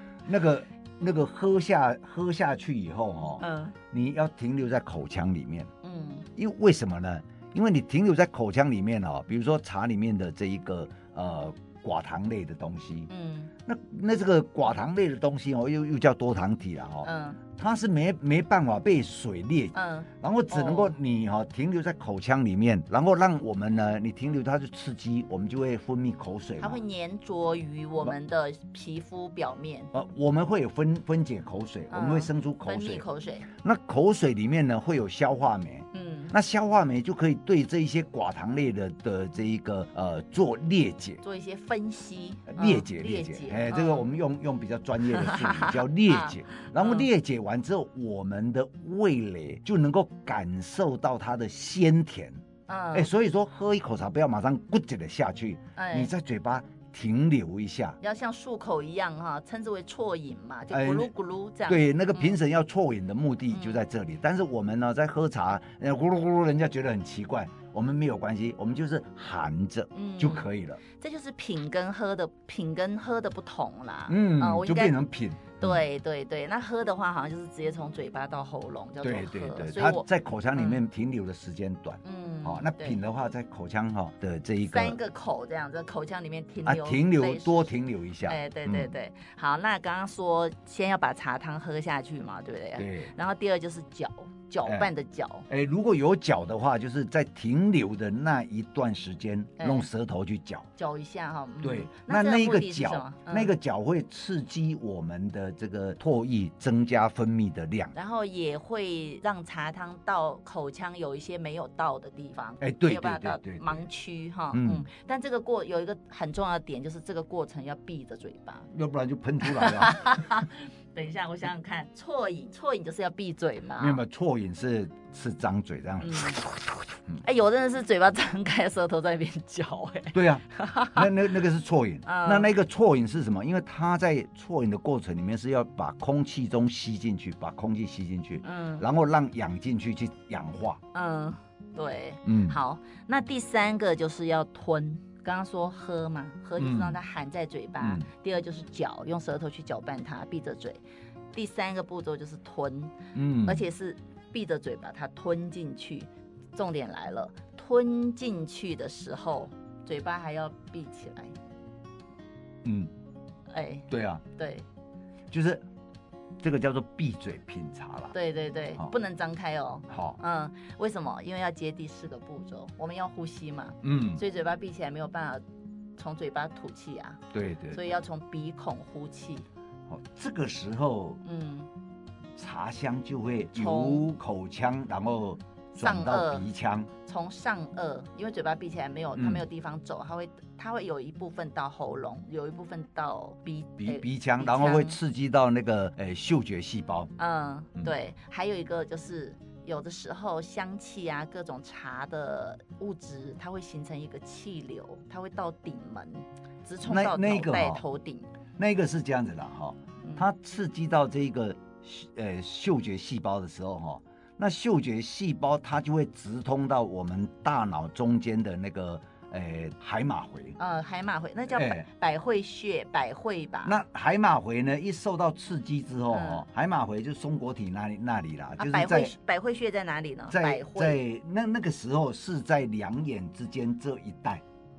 那个那个喝下喝下去以后哦，嗯你要停留在口腔里面，嗯因为为什么呢？因为你停留在口腔里面哦，比如说茶里面的这一个呃寡糖类的东西，嗯那那这个寡糖类的东西哦，又又叫多糖体了哦，嗯它是没没办法被水裂嗯然后只能够你哈、停留在口腔里面，然后让我们呢，你停留它就刺激，我们就会分泌口水它嘛会。粘着于我们的皮肤表面，呃，我们会有分分解口水，嗯我们会生出口分水。泌口水。那口水里面呢会有消化酶，嗯，那消化酶就可以对这一些寡糖类的的这一个呃做裂解。做一些分析，嗯裂解，裂裂解解，哎，这个嗯我们用用比较专业的术 语叫裂解。然后嗯裂解完之后，我们的味蕾就能够感受到它的鲜甜。嗯哎、所以说喝一口茶不要马上咕叽的下去，哎你在嘴巴停留一下。要像漱口一样哈、称之为啜饮嘛，就哎咕噜那咕噜这样。对，那个嗯评审要错饮的目的就在这里。但是我们呢，在喝茶，呃，咕噜咕噜，人家觉得很奇怪，我们没有关系，我们就是含着嗯就可以了。这就是品跟喝的品跟喝的不同啦。嗯，啊我应就该变成品。嗯对对对，那喝的话好像就是直接从嘴巴到喉咙叫做喝，对对对，所以它我在口腔里面停留的时间短。嗯好、那对品的话，在口腔哈、的这一个三个口这样子，口腔里面停啊留、停留多。停留一下。哎，对对嗯对，好，那刚刚说先要把茶汤喝下去嘛，对不对？对。然后第二就是搅搅哎拌的搅，哎，如果有搅的话，就是在停留的那一段时间，哎用舌头去搅。搅一下哈。嗯对，那那这那一目个的是什搅么，嗯那个搅会刺激我们的的这个唾液增加分泌的量。然后也会让茶汤到口腔有一些没有到的地方，哎对没有办对法到对对对盲区哈，嗯嗯，但这个过有一个很重要的点，就是这个过程要闭着嘴巴。要不然就喷出来 了。等一下，我想想看，啜饮，啜饮就是要闭嘴嘛，没有没有，啜饮是是张嘴这样。 嗯，哎、有的人是嘴巴张开，舌头在那边嚼、哎，对呀、啊，那那那个是啜饮。嗯那那个啜饮是什么？因为它在啜饮的过程里面是要把空气中吸进去，把空气吸进去，嗯然后让氧进去去氧化。嗯，对，嗯，好，那第三个就是要吞。刚刚说喝嘛，喝就是让它含在嘴巴。嗯第二就是嚼，用舌头去搅拌它，闭着嘴。第三个步骤就是吞，嗯而且是闭着嘴把它吞进去。重点来了，吞进去的时候，嘴巴还要闭起来。嗯，哎，对啊，对就是这个叫做闭嘴品茶啦。对对对好，不能张开哦。好，嗯，为什么？因为要接第四个步骤，我们要呼吸嘛，嗯，所以嘴巴闭起来没有办法从嘴巴吐气啊，对对所以要从鼻孔呼气。好，这个时候嗯，茶香就会由从口腔，然后转上到颚鼻腔。从上颚，因为嘴巴闭起来没有，它嗯没有地方走，它会它会有一部分到喉咙，有一部分到鼻鼻呃鼻腔，然后会腔刺激到那个呃嗅觉细胞。嗯嗯，对，还有一个就是有的时候香气啊，各种茶的物质，它会形成一个气流，它会到顶门，直冲那到那脑个袋哦头顶。那个是这样子的哈、嗯它刺激到这一个呃嗅觉细胞的时候哈、那嗅觉细胞它就会直通到我们大脑中间的那个呃海马回。呃海马回，那叫哎百百会穴，百会吧？那海马回呢？一受到刺激之后哈、啊嗯海马回就松果体那里那里啦，就啊是百在会穴百会穴在哪里呢？在百会在那那个时候是在两眼之间这一带，